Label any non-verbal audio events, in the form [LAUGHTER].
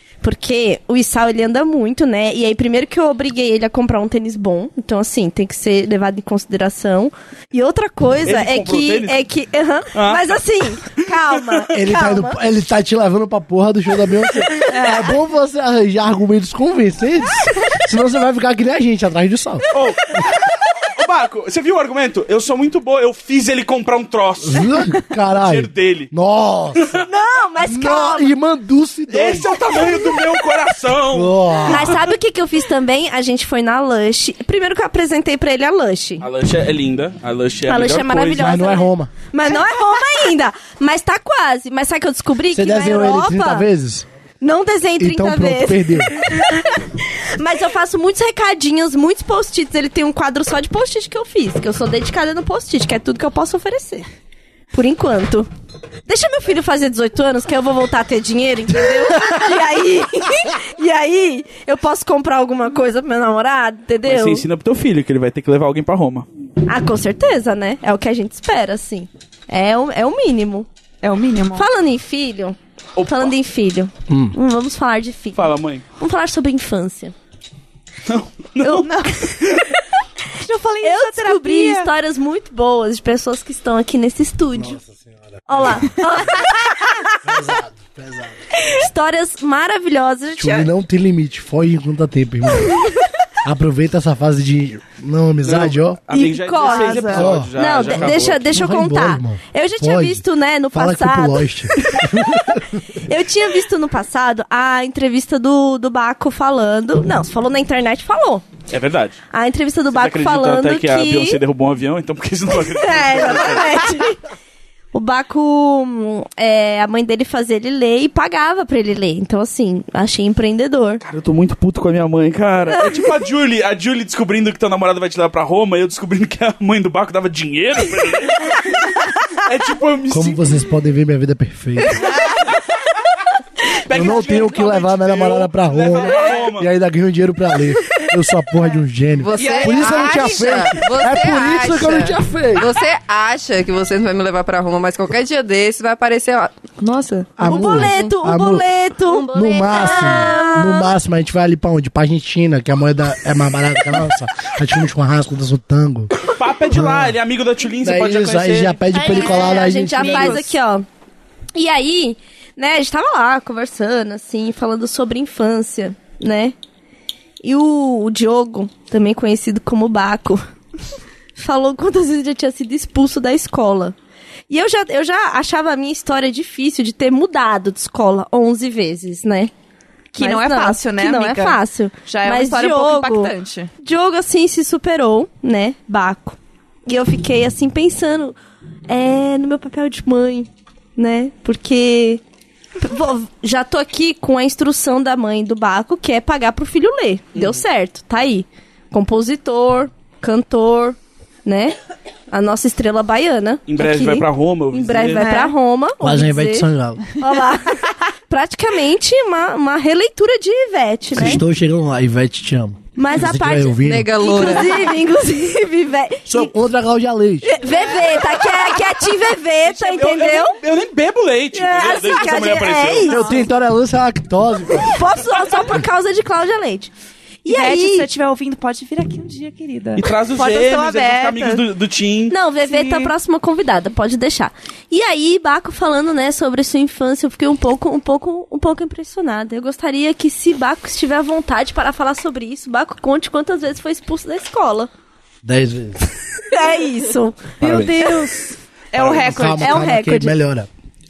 Porque o Isal, ele anda muito, né? E aí, primeiro que eu obriguei ele a comprar um tênis bom. Então, assim, tem que ser levado em consideração. E outra coisa Ele é comprou que, tênis? é que... aham. Ah. Mas assim, calma, Ele tá, calma. indo- ele tá te levando pra porra do show da Beyoncé. É bom você arranjar argumentos convincentes, senão você vai ficar que nem a gente, atrás do sol. Ô, ô, Baco, você viu o argumento? Eu sou muito boa, eu fiz ele comprar um troço. Dinheiro Caralho. dele. Nossa. Não, mas Nossa. calma. Irmã Dulce dois. Esse é o tamanho do meu coração. Nossa. Mas sabe o que, que eu fiz também? A gente foi na Lush. Primeiro que eu apresentei pra ele a Lush. A lancha é linda, a lancha é A a Lush melhor é maravilhosa. Mas não é né? Roma. Mas não é Roma ainda. Mas tá quase. Mas sabe que eu descobri Você que na desenhou Europa... ele 30 vezes? Não desenhei 30 Então pronto, vezes. [LAUGHS] perdeu. Mas eu faço muitos recadinhos, muitos post-its. Ele tem um quadro só de post-it que eu fiz. Que eu sou dedicada no post-it, que é tudo que eu posso oferecer. Por enquanto. Deixa meu filho fazer 18 anos, que eu vou voltar a ter dinheiro, entendeu? [LAUGHS] e aí... e aí, eu posso comprar alguma coisa pro meu namorado, Mas entendeu? você ensina pro teu filho que ele vai ter que levar alguém pra Roma. Ah, com certeza, né? É o que a gente espera, assim. É o, é o mínimo. É o mínimo. Falando em filho... Opa. Falando em filho. Hum, Vamos falar de filho. Fala, mãe. Vamos falar sobre infância. Não, Eu, Eu falei isso eu na terapia. descobri histórias muito boas de pessoas que estão aqui nesse estúdio. Nossa senhora. Olha lá. pesado, pesado. histórias maravilhosas. Eu Tchule tinha- não tem limite. Foge enquanto dá [LAUGHS] tempo, irmão. Aproveita essa fase de não amizade, ó. A minha já é Cosa. 16 episódios. Já, não, já de- acabou. deixa, deixa eu Vai embora, contar. irmão. eu já tinha Foge. visto, né, no Fala que foi pro passado. Lost. Eu tinha visto no passado a entrevista do, do Baco falando. Não, se falou na internet, falou. É verdade. A entrevista do Vocês Baco acreditam falando até que, que. a Beyoncé derrubou um avião, então por que vocês [LAUGHS] não acreditam? É, exatamente. O Baco, hum, é, a mãe dele fazia ele ler e pagava pra ele ler. Então, assim, achei empreendedor. Cara, eu tô muito puto com a minha mãe, cara. É tipo a Julie, a Julie descobrindo que teu namorado vai te levar pra Roma e eu descobrindo que a mãe do Baco dava dinheiro pra ele. É tipo, eu me Como sinto. vocês podem ver, minha vida é perfeita. pega Eu o não dinheiro tenho o que a mãe levar te minha deu, namorada pra leva Roma. pra Roma. E ainda ganho dinheiro pra ler. Eu sou a porra de um gênio. Você por isso eu não tinha acha, feito. você É por isso que eu não acha. tinha feito. Você acha que você não vai me levar pra Roma, mas qualquer dia desse vai aparecer. Ó... Nossa. O Um boleto, o boleto. Ah. No máximo, no máximo, a gente vai ali pra onde? Pra Argentina, que a moeda é mais barata que a nossa. A gente come um churrasco, dança um tango. O papo é de lá, ele é amigo da Tulin, você Daí pode já eles- aí conhecer. já pede pra ele colar na É, a gente já Argentina. faz aqui, ó. E aí, né, a gente tava lá conversando, assim, falando sobre infância, né? E o, o Diogo, também conhecido como Baco, [LAUGHS] falou quantas vezes ele já tinha sido expulso da escola. E eu já, eu já achava a minha história difícil de ter mudado de escola 11 vezes, né? Que Mas não é fácil, né, Que não amiga? é fácil. Já é uma Mas história um pouco Diogo- impactante. Diogo, assim, se superou, né? Baco. E eu fiquei, assim, pensando é, no meu papel de mãe, né? Porque vou- já tô aqui com a instrução da mãe do Baco, que é pagar pro filho ler. Deu certo, tá aí. Compositor, cantor, né? A nossa estrela baiana. Em breve aqui. vai pra Roma, eu ouvi Em breve dizer. vai pra Roma. Mas ao ouvi invés de dizer. sangalo. Olha lá. [LAUGHS] Praticamente uma, uma releitura de Ivete, né? Estou chegando lá, Ivete, te amo. Mas Se a você parte- estiver ouvindo, Nega loura. Inclusive, inclusive, velho. Sou contra a Cláudia Leite. Veveta, aqui é, aqui é a Tim Veveta, Eu- eu nem- entendeu? Eu, nem bebo leite. É, entendeu? Desde assim, que essa a mulher gente- apareceu. é isso. Eu tenho intolerância à lactose. pô. Posso só, só por causa de Cláudia Leite. E Ivete, se você aí... estiver ouvindo, pode vir aqui um dia, querida. E traz os Portas gêmeos, estão a gente fica abertas. amigos do, do Tim. Não, Veveta é a próxima convidada, pode deixar. E aí, Baco falando, né, sobre sua infância, eu fiquei um pouco, um pouco, um pouco impressionada. Eu gostaria que, se Baco estiver à vontade para falar sobre isso, Baco conte quantas vezes foi expulso da escola. Dez vezes. É isso. Parabéns. Deus. É o Calma, recorde. É um calma, que recorde. Melhora.